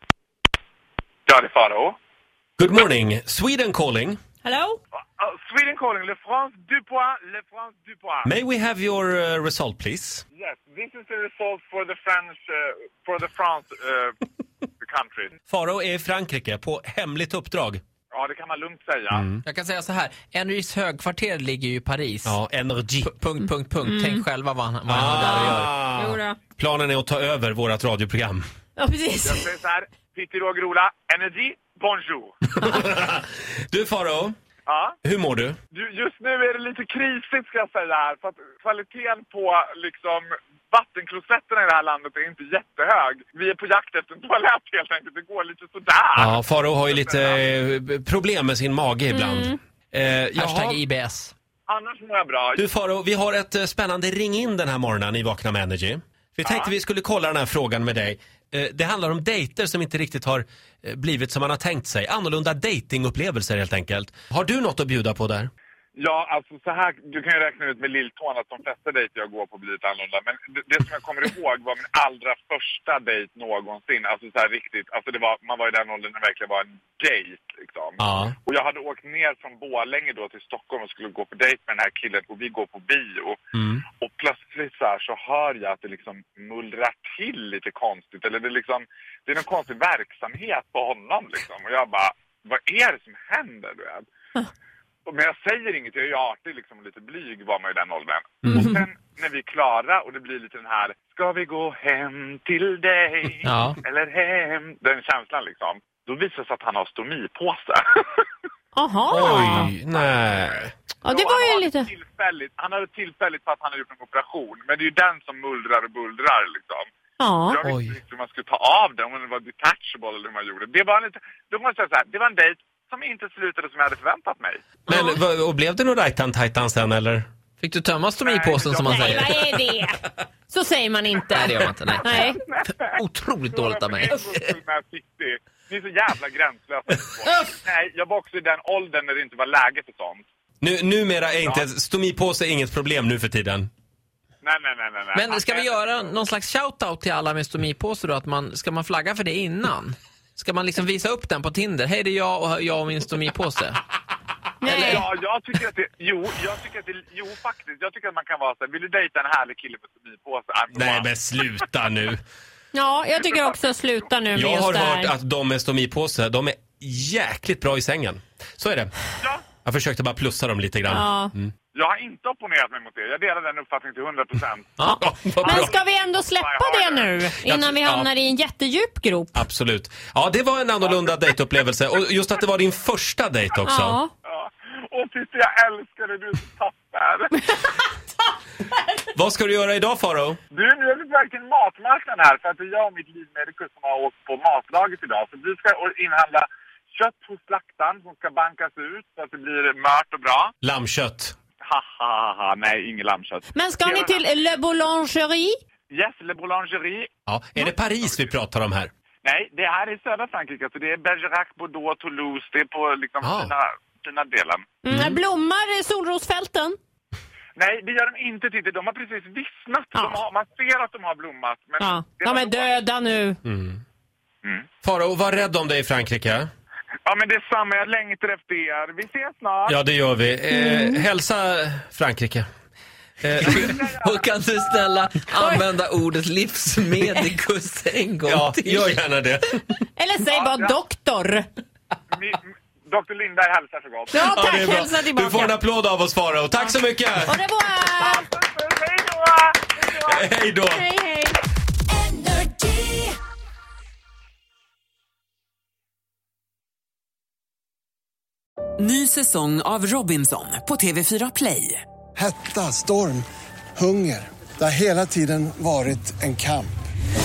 Ja, det är Farao. Good morning, Sweden calling. Hello? Uh, Sweden calling, Le France Dupois, Le France Dupois. May we have your uh, result please? yes, this is the result for the French, uh, for the France uh, country. Farao är i Frankrike på hemligt uppdrag. Ja, det kan man lugnt säga. Mm. Jag kan säga så här. Energys högkvarter ligger ju i Paris. Ja, energi. P- Punkt, punkt, punkt. Tänk själva vad han, vad han har där och gör. Jo då. Ah! Planen är att ta över vårt radioprogram. Ja, Jag precis. säger så här, Pitti Rågrola, Energy, bonjour. Du Farao, ja, hur mår du? ju- just nu är det lite krisigt ska jag säga här, för att kvaliteten på liksom vattenklosetterna i det här landet är inte jättehög. Vi är på jakt efter en toalett helt enkelt, det går lite sådär. Ja, Farao har ju lite eh, problem med sin mage ibland. Eh, jaha. Hashtag IBS. Annars mår jag bra. Du Faro, vi har ett eh, spännande ring in den här morgonen i Vakna med Energy. Vi tänkte vi skulle kolla den här frågan med dig. Eh, Det handlar om dejter som inte riktigt har eh, blivit som man har tänkt sig. Annorlunda datingupplevelser helt enkelt. Har du något att bjuda på där? Ja, alltså så här, du kan ju räkna ut med lilltån att de flesta dejter jag går på blir lite annorlunda. Men det, det som jag kommer ihåg var min allra första dejt någonsin. Alltså så här riktigt, alltså det var, man var i den åldern när det verkligen var en dejt liksom. Ja. Och jag hade åkt ner från Borlänge då till Stockholm och skulle gå på dejt med den här killen och vi går på bio. Och plötsligt så här så hör jag att det liksom mullrar till lite konstigt. Eller det är liksom, det är någon konstig verksamhet på honom liksom. Och jag bara, vad är det som händer du vet? Och- Men jag säger inget, jag är ju artig liksom, och lite blyg var man ju i den åldern. Mm. Och sen när vi är klara och det blir lite den här, ska vi gå hem till dig? Ja. Eller hem? Den känslan liksom. Då visar det sig att han har stomipåse. Aha. Oj, nej. Ja, det Så var han ju har lite... Tillfälligt, han hade tillfälligt för att han hade gjort en operation. Men det är ju den som mullrar och bullrar liksom. Ja. Jag visste Oj. inte hur man skulle ta av den, om den var detachable eller hur man gjorde. Det var lite, då måste jag säga så här, det var en dejt som inte slutade som jag hade förväntat mig. Men vad- och blev det någon rajtan tajtan sen eller? Fick du tömma stomipåsen som man Nej, säger? vad är det? Så säger man inte. Nej, det gör man inte. Nej. Nej. Otroligt dåligt av mig. Jag var på en gång med City. Ni är så jävla gränslösa. Nej, jag var också i den åldern när det inte var läge för sånt. Nu, numera är inte stomipåse inget problem nu för tiden. Nej, nej, nej, nej. nej. Men ska vi göra någon slags shoutout till alla med stomipåse då? Att man, ska man flagga för det innan? Ska man liksom visa upp den på Tinder? Hej, det är jag och jag och min stomipåse. Nej. Ja, jag tycker att det... Jo, jag tycker att det... Jo, faktiskt. Jag tycker att man kan vara så här, vill du dejta en härlig kille med stomipåse? Nej men sluta nu. Ja, jag tycker också sluta nu med Jag har just det hört här. att de med stomipåse, de är jäkligt bra i sängen. Så är det. Ja. Jag försökte bara plussa dem lite grann. Ja. Jag har inte opponerat mig mot det. Jag delar den uppfattningen till 100 procent. Ja, vad bra. Men ska vi ändå släppa det nu innan vi hamnar i en jättedjup grop? Absolut. Ja, det var en annorlunda dejtupplevelse. Och just att det var din första dejt också. Ja. Ja. Och Titti, jag älskar dig. Du är så tapper. Vad ska du göra idag, Faro? Du, nu är vi på väg till matmarknaden här för att det är jag och mitt livmedikus som har åkt på matlaget idag. Så vi ska inhandla kött hos slaktaren som ska bankas ut så att det blir mört och bra. Lammkött. Ha, ha, ha, ha. nej, inget lammkött. Men ska ni till Le Boulangerie? Yes, Le Boulangerie. Ja. Är det Paris vi pratar om här? Nej, det här är södra Frankrike. Så det är Bergerac, Bordeaux, Toulouse. Det är på liksom Ah. fina, fina delen. Mm. Blommar solrosfälten? Nej, det gör de inte, Titti. De har precis vissnat. Ja. De har, man ser att de har blommat. Men Ja, det de var är då- döda nu. Mm. Faro, var rädd om dig i Frankrike. Ja, men det är samma. Jag längtar efter er. Vi ses snart. Ja, det gör vi. Eh, Mm. Hälsa Frankrike. Eh, Och kan du snälla använda ordet livsmedikus en gång ja, till? gör gärna det. Eller säg bara ja. doktor. Mi, m- Dr. Linda hälsar så gott. Ja Ja, tack, det är bra. hälsa tillbaka. Du får en applåd av oss, Faro. Tack så mycket! Och det var... Hej då! Hej då! Hej då! Hej hej. Ny säsong av Robinson på TV4 Play. Hetta, storm, hunger. Det har hela tiden varit en kamp.